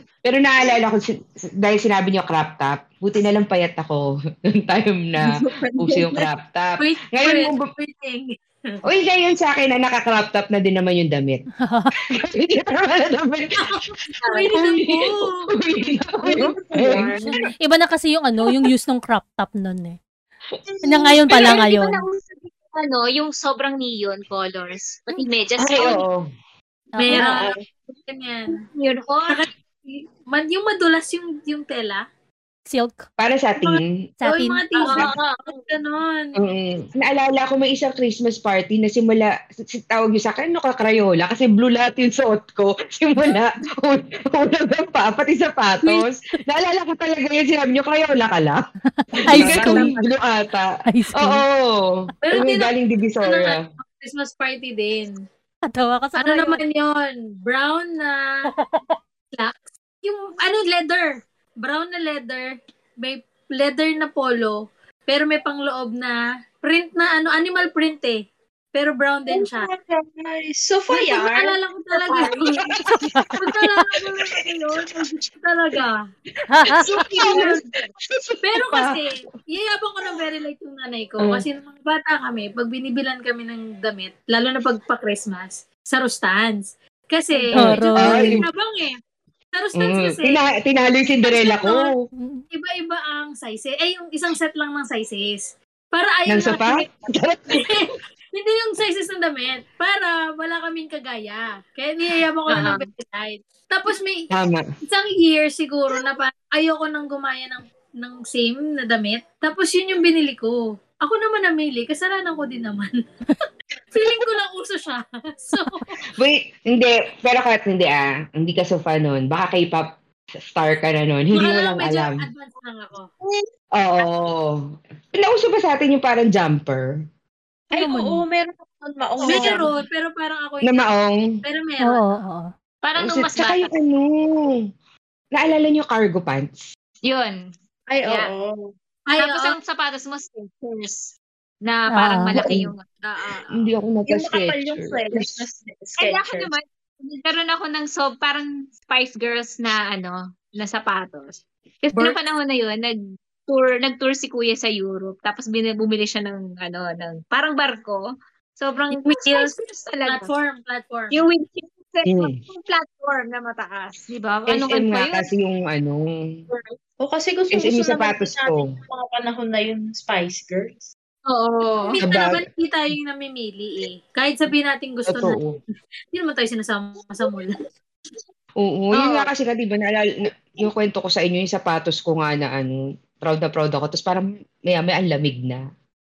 Pero naalala ko, dahil sinabi nyo crop top, buti na lang payat ako noong time na uso yung crop top. Wait, Ngayon, wait, kung- waiting. Uy, ngayon sa akin na naka-crop top na din naman yung damit. Kasi hindi na naman na damit. Iba na kasi yung ano, yung use ng crop top nun eh. Na ngayon pala ngayon. ano, yung sobrang neon colors? Pati medyas. Oo. Meron. Yun, Man, yung madulas yung, yung tela. Silk, Para sa atin. Satin. yung mga Oo, t-shirt. Ganon. Mm. Naalala ko may isang Christmas party na simula, s- tawag niyo sa akin, ano ka Crayola? Kasi blue lahat yung suot ko. Simula, un- unang ng pa, pati sapatos. Naalala ko talaga yun, sinabi niyo, Crayola ka lang. High school. blue ata. High school. Oo. Pero na- galing Divisoria. Christmas party din. Katawa ka sa Ano naman yon Brown na slacks. Yung, ano, leather. Brown na leather. May leather na polo. Pero may pangloob na print na, ano, animal print eh. Pero brown din siya. Guys, so far, yan. Naalala ko talaga yun. Naalala ko talaga yun. Talaga. So. Pero kasi, yayabang ko ng very light yung nanay ko. Mm. Kasi nung mga bata kami, pag binibilan kami ng damit, lalo na pag pa-Christmas, sa Rustans. Kasi. Ay. yabang eh. Sa Rustans Mm. kasi, Tina- tinalo yung Cinderella ko. Iba-iba ang sizes. Eh, yung isang set lang ng sizes. Para ayaw Ng sopa? Hindi yung sizes ng damit. Para wala kaming kagaya. Kaya niyayabang ko na ng light. Tapos may Tama. isang year siguro na parang ayoko nang gumaya ng, ng same na damit. Tapos yun yung binili ko. Ako naman namili. Kasalanan ko din naman. Feeling ko lang uso siya. So, Wait, hindi. Pero kahit hindi ah, hindi ka so fan nun. Baka K-pop star ka na nun. Hindi mo lang medyo alam. advance lang ako. Oo. Nauso ba sa atin yung parang jumper? Ay, oo, meron akong maong. Meron, pero parang ako Na maong? Pero Oo, meron. oo, oo. Parang Oh, nung mas Tsaka bata. yung ano, naalala niyo cargo pants? Yun. Ay, Yeah. Ay, Tapos ang sapatos mo, Skechers. Na parang Ah. malaki yung... Ah, ah, ah. Hindi ako Yung makapal yung nagka-sketchers. flesh na Ay, ako Skechers. naman, nagkaroon ako ng so, parang Spice Girls na ano, na sapatos. Kasi Bur- noong panahon na yun, nag tour nag-tour si Kuya sa Europe. Tapos bin- bumili siya ng ano ng parang barko. Sobrang Yung wheels, Girls talaga. Platform, platform. Yung windshield Hmm. Yung platform na mataas, di ba? Ano SM nga yun? kasi yung ano. O kasi gusto SM gusto yung sapatos naman ko. natin yung mga panahon na yung Spice Girls. Oo. Minsan Sabag- naman hindi tayo yung namimili eh. Kahit sabihin natin gusto na, Totoo. hindi naman tayo sinasama sa mall. Oo, yun Oo. nga kasi ka, di ba, naalala, na- yung kwento ko sa inyo, yung sapatos ko nga na ano, proud na proud ako. Tapos parang may may ang lamig na.